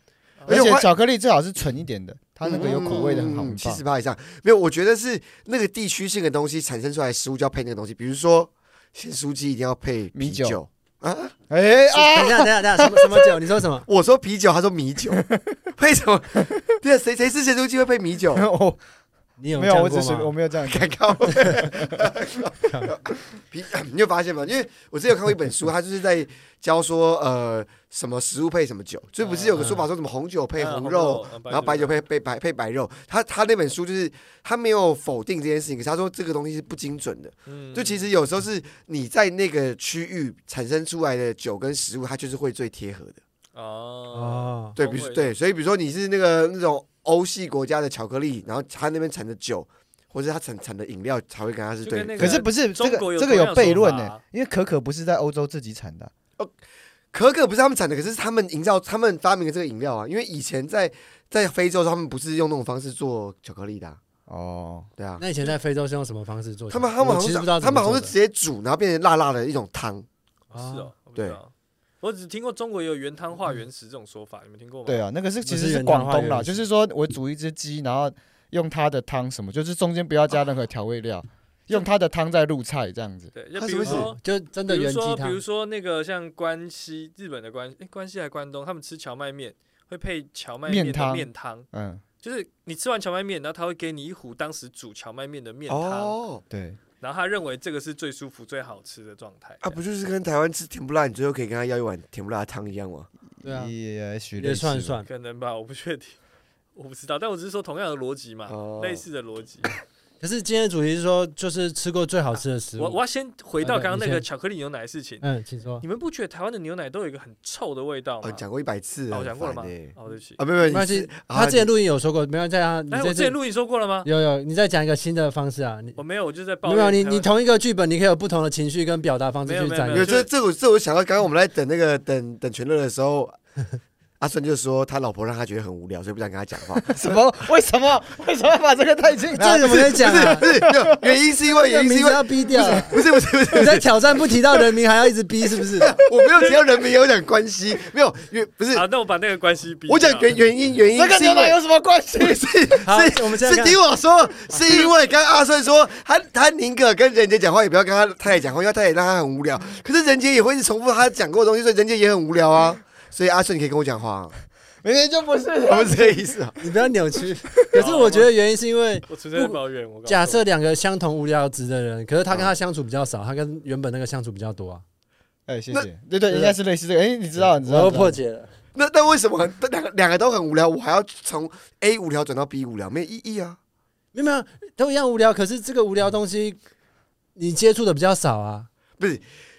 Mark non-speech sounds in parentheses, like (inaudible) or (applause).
而而且嗯且嗯我还巧克力最好是纯一点的，它那个有苦味的很好，很七棒十。八以上没有，我觉得是那个地区性的东西产生出来的食物就要配那个东西，比如说咸酥鸡一定要配啤米酒酒啊，哎啊， (laughs) 等一下，等一下，等一下，什么什么酒？你说什么？我说啤酒，他说 (laughs) 米酒，为什么？对啊，谁谁吃咸酥鸡会配米 (laughs) 酒？我你有哦没有，我只只是我没有这样讲。尴 (laughs) 尬。皮，你有发现吗？因为我之前有看过一本书，它就是在教说呃什么食物配什么酒，所以不是有个说法说什么红酒配嗯红肉，，嗯然后白酒配配白配白肉。他他那本书就是他没有否定这件事情，可是他说这个东西是不精准的。嗯就其实有时候是你在那个区域产生出来的酒跟食物，它就是会最贴合的。哦，哦，对，风比如味对，所以比如说你是那个那种欧系国家的巧克力，然后它那边产的酒，或者它产产的饮料才会跟它是就对跟的。那个可是不是中这国个有这个有悖同论样的说呢法？因为可可不是在欧洲自己产的，可可不是他们产的，可是他们营造、他们发明的这个饮料啊，因为以前在在非洲的时候，他们不是用那种方式做巧克力的、啊，哦，对啊。那以前在非洲是用什么方式做起他来？们他们我好其实像不知道怎是他么们好做像的，是直接煮，然后变成辣辣的一种汤。是哦，我不对知道。我只听过中国也有原汤哦化原食这种说法，你们听过吗？对啊，那个是不其是实是原汤广化东原啦，食就是说我煮一只鸡，然后用他的汤什么，就是中间不要加任何调味料，用他的汤在入菜这样子。对，就他比如什么意思说哦，就真的比如原鸡说，比汤如说那个像关西日本的关，诶，关西还关东，他们吃荞麦面会配荞麦面面的汤面汤，嗯，就是你吃完荞麦面，然后他会给你一壶当时煮荞麦面的面汤，哦，对，然后他认为这个是最舒服、最好吃的状态。啊，不就是跟台湾吃甜不辣，你最后可以跟他要一碗甜不辣汤一样吗？对啊也许类也似算吧。算可能吧，我不确定，我不知道，但我只是说同样的逻辑嘛，哦类似的逻辑。可是今天的主题是说，就是吃过最好吃的食物。我我要先回到啊对刚刚嗯那你个先巧克力牛奶的事情，嗯，请说。你们不觉得台湾的牛奶都有一个很臭的味道哦，吗你？讲过一百次了，哦我讲过了吗很烦欸？哦，对不起，啊，没有没有，没关你系是，他之前啊录音有说过，没关系啊。你哎，我这之次前录音说过了吗？有有，你再讲一个新的方式啊。你我没有，我就在抱没有啊怨你台你湾。同一个剧本，你可以有不同的情绪跟表达方式没有去没有展你现没有。就是这这我这我想到，刚刚我们在等那个等等全乐的 (laughs) 时候，阿顺就说他老婆让他觉得很无聊，所以不想跟他讲 (laughs) 话。什么？为什么？为什么要把这个带进这来？怎么可以讲啊？不是，没有原因是因为 (laughs) 这原因是名因字为要逼掉啊。不是不是不是，你在挑战不提到人名，还要一直逼，是不是？我没有提到人名，有讲关系，没有原不是好，那我把那个关系比。我讲原原因原因这跟是因牛奶为 (laughs) 有什么关 (laughs) 系？是是好，啊我们现在是看听我说，是因为刚刚阿顺说他他宁可跟人杰讲话，也不要跟他太太讲话，因为他太太让他很无聊。可是人杰也会一直重复他讲过的东西，所以人杰也很无聊啊。所以阿顺，你可以跟我讲话、啊，明明就不哦是。我是这个意思啊。你不要扭 (laughs) 曲。可是我觉得原因是因哦为我纯粹在抱怨。我告诉你假设两个相同无聊值的人，可是他跟他相处比较嗯少，他跟原本那个相处比较多啊。哎，谢谢。对对，应该是类似这个。哎，你知道，你知我道。又你知道破解了。那那为什么那两个两个都很无聊，我还要从 A 无聊转到 B 无聊，没有意义啊？没有没有，都一样无聊。可是这个无聊东西，你接触的比较少啊。不是，